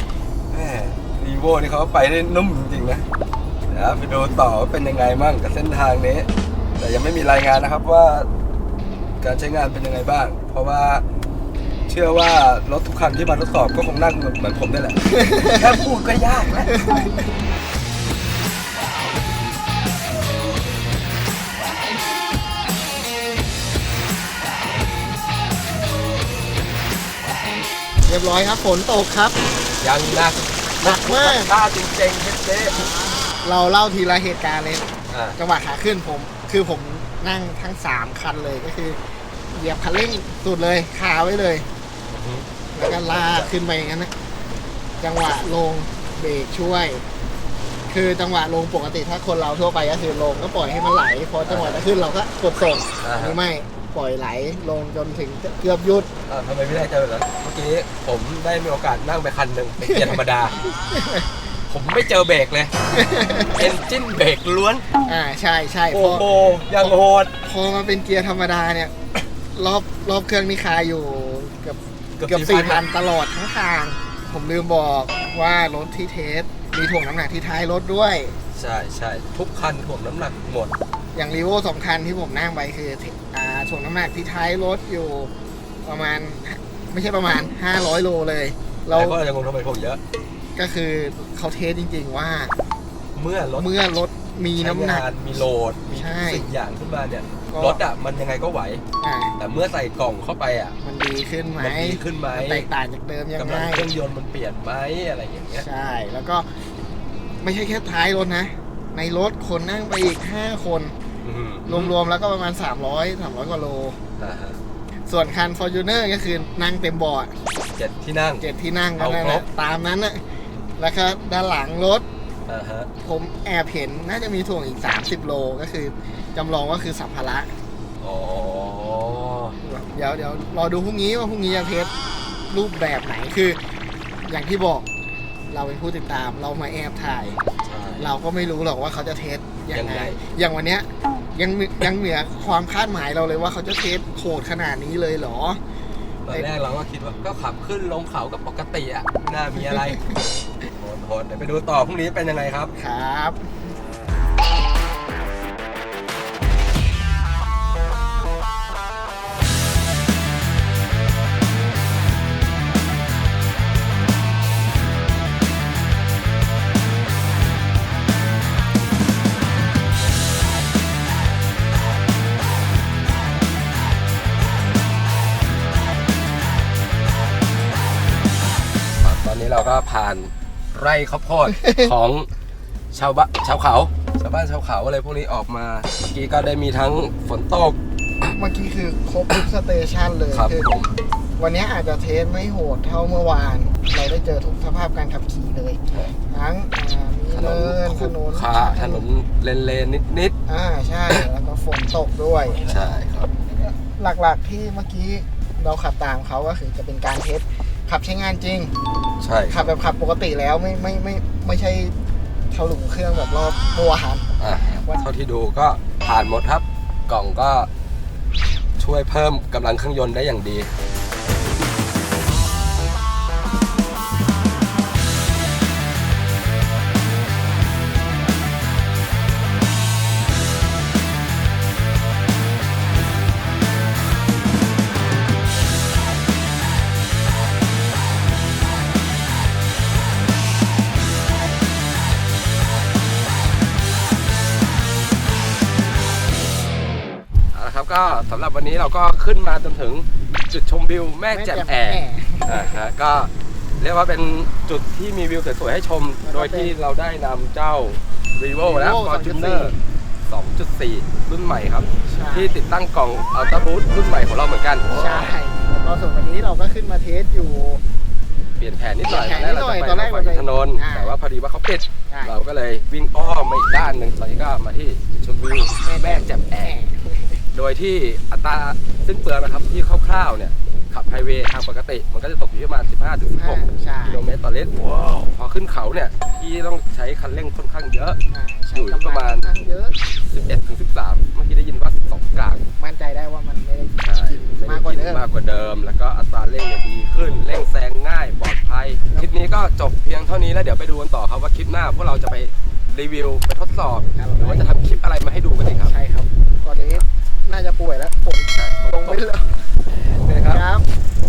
แม่รีโวนี่เขาไปได้นุ่มจริงๆนะเดี๋ยวไปดูต่อว่าเป็นยังไงมั่งกับเส้นทางนี้ แต่ยังไม่มีรายงานนะครับว่า การใช้งานเป็นยังไงบ้าง เพราะว่าเชื่อว่ารถทุกคันที่มาทดสอบก็คงนั่งเหมือนผมนี่แหละ แค่พูดก็ยากแล้ว รียบร้อยครับฝนตกครับ ยังหนักหนักมาก ท่าจริงๆเจ๊เจ๊เราเล่าทีละเหตุการณ์เลยอ่า จังหวะขาขึ้นผม คือผมนั่งทั้งสามคันเลยก็คือเหยียบคันเร่งสุดเลยคาไว้เลยแล้วก็ลากขึ้นไปอย่างนั้นนะจังหวะลงเบรกช่วย คือจังหวะลงปกติถ้าคนเราทั่วไปก็คือลงก็ปล่อยให้มันไหล พอจังหวะจะขึ้นเราก็กดส่งอ่าอันฮะนี้ไม่ ปล่อยไหลลงจนถึงเกือบหยุดอ่าทำไมไม่ได้เจอเหรอเมื่อกี้ผมได้มีโอกาสนั่งไปคันหนึ่งเป็นเกียร์ธรรมดา ผมไม่เจอเบรกเลย เอนจินเบรกล้วน อ่าใช่ใช่พโอ้อโหยังโหดพอมาเป็นเกียร์ธรรมดาเนี่ย รอบรอบเครื่องนี่คาอยู่เกือบเกือบสี่พันตลอดทั้งทาง ผมลืมบอกว่ารถที่เทสมีถ่วงน้ำหนักที่ท้ายรถด้วย ใช่ใช่ทุกคันถ่วงน้ำหนักหมด อย่างรีโวสองคันที่ผมนั่งไปคืออ่าถ่วงน้ำหนักที่ท้ายรถอยู่ประมาณไม่ใช่ประมาณ 500 โลเลยแล้แล้ววก็ยังคงทำไมถ่วงเยอะ ก็คือเขาเทสจริง ๆ ว่า เมื่อรถเมื่อรถมีน้ำหนักใช้งามีโหลดมีใช่สิ่งอย่างขึ้นมาเนี่ยก็รถอะมันยังไงก็ไหวอ่าแต่เมื่อใส่กล่องเข้าไปอะ มันดีขึ้นไหมมันดีขึ้นไหมมันแตกต่างจากเดิมยังกำไงลังเครื่องยนต์มันเปลี่ยนไหมอะไรอย่างเงี้ยใช่แล้วก็ ไม่ใช่แค่ท้ายรถนะ ในรถคนนั่งไปอีก5คนอืมรวมๆแล้วก็ประมาณ 300 300กว่าโล อ่าฮะส่วนคัน Fortuner ก็คือนั่งเต็มเบาะเจ็ดที่นั่ง เจ็ดที่นั่งกันเอานั่นครแหละบตามนั้นนะแล้วก็ด้านหลังรถ อ่าฮะผมแอบเห็นน่าจะมีถ่วงอีก 30 โลก็คือจำลองว่าคือสัมภาระ อ๋อเดี๋ยวเดี๋ยวรอดูพรุ่งนี้ว่าพรุ่งนี้จะเทสรูปแบบไหนคือ อย่างที่บอก เราเป็นผู้ติดตามเรามาแอบถ่ายใช่เราก็ไม่รู้หรอกว่าเขาจะเทสยังยังไงไง อย่างวันเนี้ยยังยังเหนือความคาดหมายเราเลยว่าเขาจะเทสโหดขนาดนี้เลยเหรอ ตอนแรกเราก็คิดว่าก็ขับขึ้นลงเขาก็ปกติอะน่ามีอะไรโหดโหดเดี๋ยวไปดูต่อพรุ่งนี้เป็นยังไงครับ ครับ นนี้เราก็ผ่านไร่ข้าวโพดของชาวบ้านชาวเขา ชาวบ้านชาวเขาอะไรพวกนี้ออกมาเมื่อกี้ก็ได้มีทั้งฝนตก เมื่อกี้คือครบทุกสเตชันเลยครับคือผมวันนี้อาจจะเทสไม่โหดเท่าเมื่อวาน เราได้เจอทุกสภาพการขับขี่เลย ทั้งอ่ามีถนเนินนถนนขาถนนเลนเลนนิดนิดอ่าใช่ แล้วก็ฝนตกด้วย ๆใช่ครับ หลักๆที่เมื่อกี้เราขับตามเขาก็คือจะเป็นการเทส ขับใช้งานจริง ใช่ขับแบบขับปกติแล้วไม่ไม่ไม่ไม่ใช่ถลุงเครื่องแบบรอบเมื่อวานอะเท่าที่ดูก็ผ่านหมดครับ กล่องก็ช่วยเพิ่มกำลังเครื่องยนต์ได้อย่างดี ก็สำหรับวันนี้เราก็ขึ้นมาจนถึงจุดชมวิวแม่แจ่มแอร์อ่าฮะก็เรียกว่าเป็นจุดที่มีวิวสวยๆให้ชม โดยที่เราได้นำเจ้า r e v o และ Fortuner 2.4 รุ่นใหม่ครับ ใช่ ที่ติดตั้งกล่อง Ultra Boost รุ่นใหม่ของเราเหมือนกันใช่แล้วก็ส่วนวันนี้เราก็ขึ้นมาเทสอยู่ เปลี่ยนแผนนิดหน่อยเปลี่ยนแผนนิดหน่อยตอนแรกเราจะไปฝั่งถนนอ่าแต่ว่าพอดีว่าเขาปิด ใช่ เราก็เลยวิ่งอ้อมมาอีกด้านหนึ่งตอนนี้ก็มาที่ชมวิวแม่แจ่มแอร์ โด ยที่อัตราสิ้นเปลืองนะครับที่คร่าวๆเนี่ยขับไฮเวย์ทางปกติ มันก็จะตกอยู่ที่ประมาณ 15ถึงใช่ 16กิโลเมตรต่อลิตรพอขึ้นเขาเนี่ยที่ต้องใช้คันเร่งค่อนข้างเยอะอ่าใช้อยู่ที่กำประลัมาณงค่อนข้างเยอะ 11ถึง13 เมื่อกี้ได้ยินว่า12กลางมั่นใจได้ว่ามันไม่ได้ใช่มากกว่าเดิม มากกว่าเดิม แล้วก็อัตราเร่งเนี่ยดีขึ้นเร่งแซงง่ายปลอดภัยคลิปนี้ก็จบเพียงเท่านี้แล้วเดี๋ยวไปดูกันต่อครับว่าคลิปหน้าพวกเราจะไปรีวิวไปทดสอบหรือว่าจะทำคลิปอะไรมาให้ดูกันอีกครับ ใช่ครับก่อนนี้ น่าจะป่วยแล้วผมลงไม่ลิกนะครับ